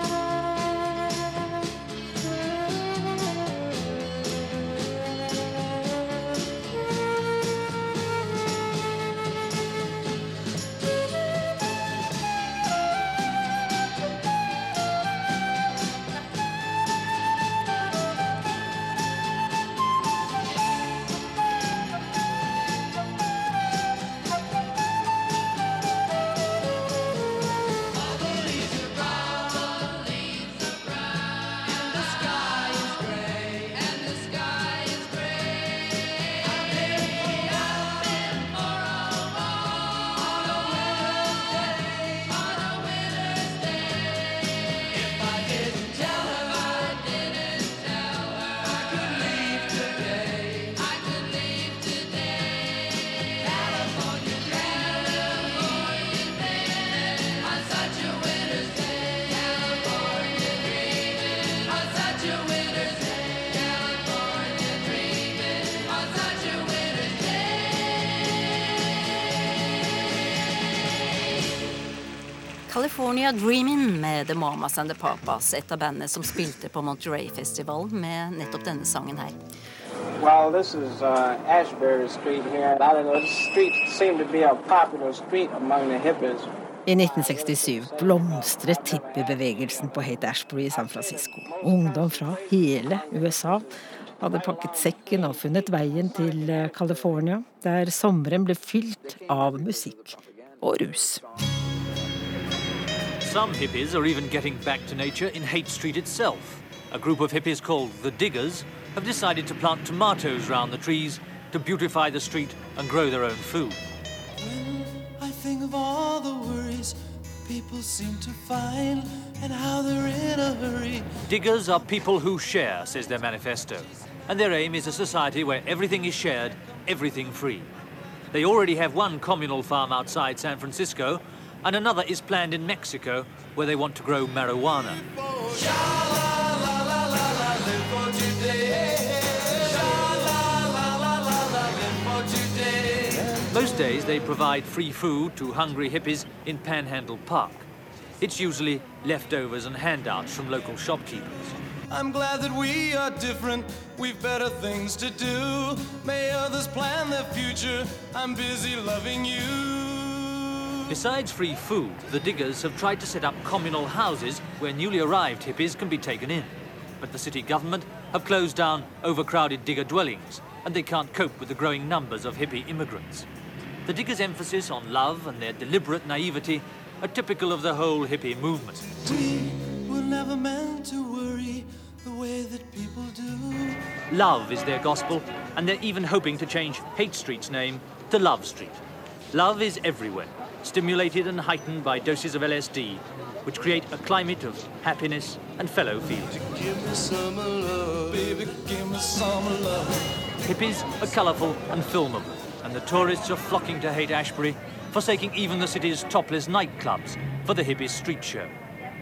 California Dreamin' med The Mamas and the Papas, et av bandene som spilte på Monterey-festivalen med nettopp denne sangen her. Well, this is uh, Ashbury Street here. I don't know, this street seemed to be a popular street among the hippies. I 1967 blomstret hippiebevegelsen på Hate Ashbury i San Francisco. Ungdom fra hele USA hadde pakket sekken og funnet veien til eh, California, der sommeren ble fylt av musikk og rus. Some hippies are even getting back to nature in Haight Street itself. A group of hippies called the Diggers have decided to plant tomatoes round the trees to beautify the street and grow their own food. I think of all the worries people seem to find and how they're in a hurry. Diggers are people who share, says their manifesto. And their aim is a society where everything is shared, everything free. They already have one communal farm outside San Francisco, and another is planned in Mexico, where they want to grow marijuana. Most days they provide free food to hungry hippies in Panhandle Park. It's usually leftovers and handouts from local shopkeepers. I'm glad that we are different. We've better things to do. May others plan their future. I'm busy loving you. Besides free food, the diggers have tried to set up communal houses where newly arrived hippies can be taken in. But the city government have closed down overcrowded digger dwellings, and they can't cope with the growing numbers of hippie immigrants. The diggers' emphasis on love and their deliberate naivety are typical of the whole hippie movement. We were never meant to worry the way that people do. Love is their gospel, and they're even hoping to change Hate Street's name to Love Street. Love is everywhere, stimulated and heightened by doses of LSD, which create a climate of happiness and fellow feeling. Baby. Hippies are colourful and filmable, and the tourists are flocking to Haight Ashbury, forsaking even the city's topless nightclubs for the hippies' street show.